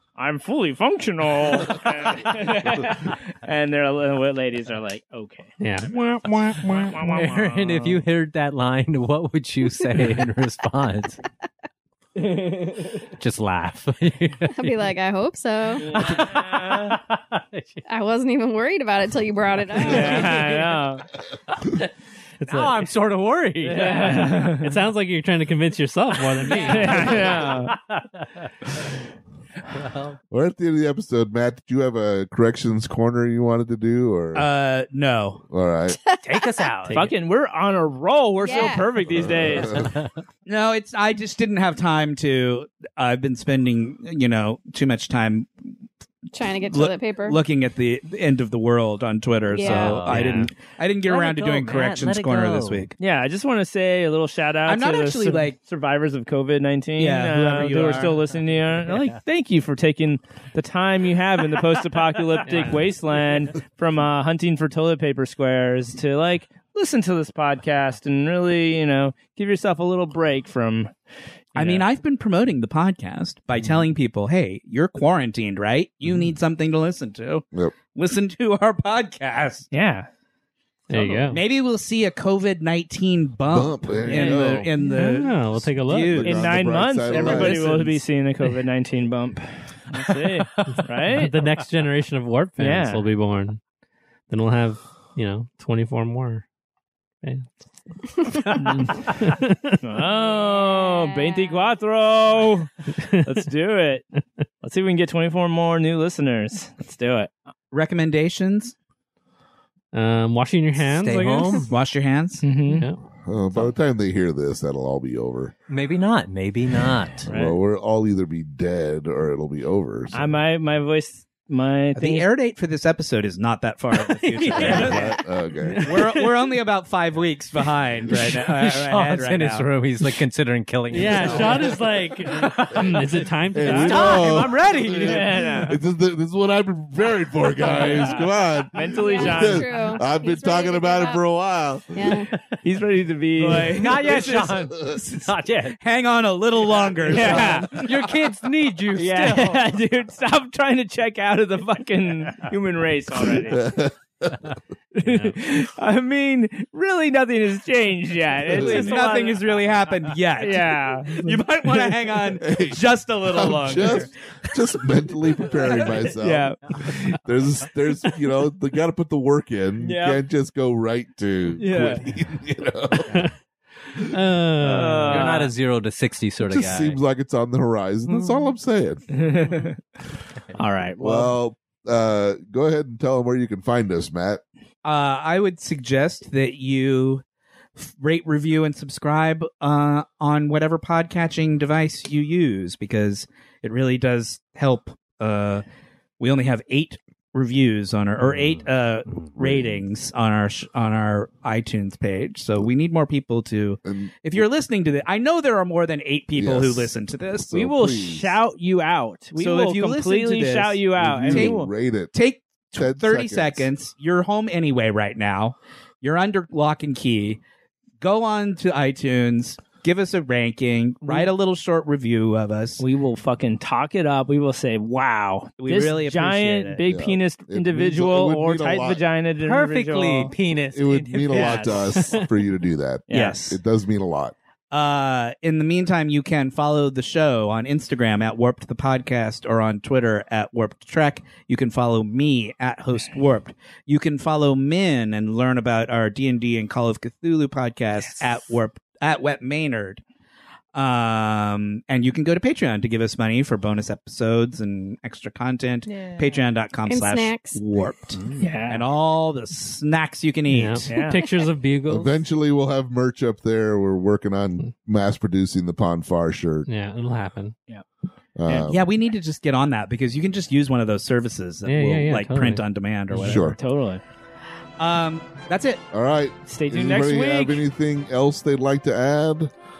I'm fully functional. and their little ladies are like, okay. Yeah. Aaron, if you heard that line, what would you say in response? Just laugh. I'd be like, I hope so. yeah, I wasn't even worried about it till you brought it up. I know. It's Oh, now like- I'm sort of worried. Yeah. it sounds like you're trying to convince yourself more than me. Yeah, I know. We're at the end of the episode, Matt. Did you have a corrections corner you wanted to do, or uh no. all right? Take us out. Fucking, we're on a roll. We're Yeah. so perfect these days. No, it's I just didn't have time to I've been spending, you know, too much time Trying to get Look- toilet paper. looking at the end of the world on Twitter, so Oh, Yeah. I Yeah. didn't I didn't get Let around to it go, doing Matt. Let corrections it corner go. this week. Yeah, I just want to say a little shout out. I'm not to the actually, sur- like- survivors of COVID nineteen. uh, Yeah, whoever you who are, are. still listening to you. Like, thank you for taking the time you have in the post-apocalyptic wasteland from uh, hunting for toilet paper squares to like listen to this podcast and really, you know, give yourself a little break from. I mean, I've been promoting the podcast by Mm-hmm. telling people, "Hey, you're quarantined, right? You need something to listen to. Yep. Listen to our podcast. yeah, there you go. Maybe we'll see a COVID nineteen bump, Bump, there you in the go. in the Yeah, we'll take a look. Dude, Look in on the nine bright months, side of everybody life. will be seeing a COVID nineteen bump. We'll see. right? the next generation of warp fans Yeah. will be born. Then we'll have, you know, 24 more. fans. Oh, Yeah. 24. Let's do it. Let's see if we can get 24 more new listeners. Let's do it. recommendations. um, washing your hands, Stay I guess. home. Wash your hands. Mm-hmm. Yeah. Uh, by the time they hear this, that'll all be over. Maybe not. Maybe not. Right. Well, we'll all either be dead or it'll be over. so- I, my, my voice, my The thing. air date for this episode is not that far in the future. What? okay. We're we're only about five weeks behind right now. uh, ahead Sean's right in now. his room. He's like considering killing yeah, himself. Sean is like, "Hmm, is it time to Hey, die? we Time, know. I'm ready. Yeah. This, is the, this is what I've been preparing for, guys. Come on. Mentally, Yeah, John. that's true. I've been He's ready talking to about give it for up. a while. Yeah. He's ready to be. Not yet, Sean. Not yet. Hang on a little longer. Yeah. Your kids need you Yeah, dude, stop trying to check out of the fucking human race already. I mean, really, nothing has changed yet. It's Really just a lot Nothing of- has really happened yet. Yeah, You might want to hang on Hey, just a little I'm longer. just, just mentally preparing myself. yeah. There's, there's, you know, they got to put the work in. Yeah. You can't just go right to Yeah. quitting, you know, Uh, You're uh, not a zero to sixty it sort of guy. just seems like it's on the horizon. That's Mm. all I'm saying. All right. Well, Well, uh, go ahead and tell them where you can find us, Matt. uh, I would suggest that you f- rate, review, and subscribe uh, on whatever podcatching device you use because it really does help. Uh, we only have eight reviews on our or eight uh, ratings on our sh- on our iTunes page, so we need more people to. And If you're listening to this, I know there are more than eight people who Yes. listen to this. So we will please. shout you out. We So will if you listen to completely this, shout you out. and we review, will- rate it. Take 10 30 seconds. You're home anyway right now. You're under lock and key. Go on to iTunes. Give us a ranking. Write a little short review of us. we will fucking talk it up. We will say, "Wow, We this really appreciate giant, it." big Yeah. penis means- individual it would or mean a tight lot. vagina Perfectly. penis. It would mean a lot to us for you to do that. Yes. It does mean a lot. Uh, in the meantime, you can follow the show on Instagram at Warped the Podcast or on Twitter at Warped Trek. You can follow me at Host Warped. You can follow Min and learn about our D and D and Call of Cthulhu podcast at Warp at Wet Maynard. Um, and you can go to Patreon to give us money for bonus episodes and extra content. Yeah. Patreon.com And slash snacks. warped. Mm. Yeah. And all the snacks you can eat. yeah. Yeah. Pictures of bugles. Eventually, we'll have merch up there. We're working on mass producing the Ponfar shirt. Yeah, it'll happen. Uh, yeah, we need to just get on that because you can just use one of those services that Yeah, will yeah, yeah, like totally. print on demand or whatever. Sure. Totally. Um, that's it. All right. Stay tuned next Anybody week. have anything else they'd like to add?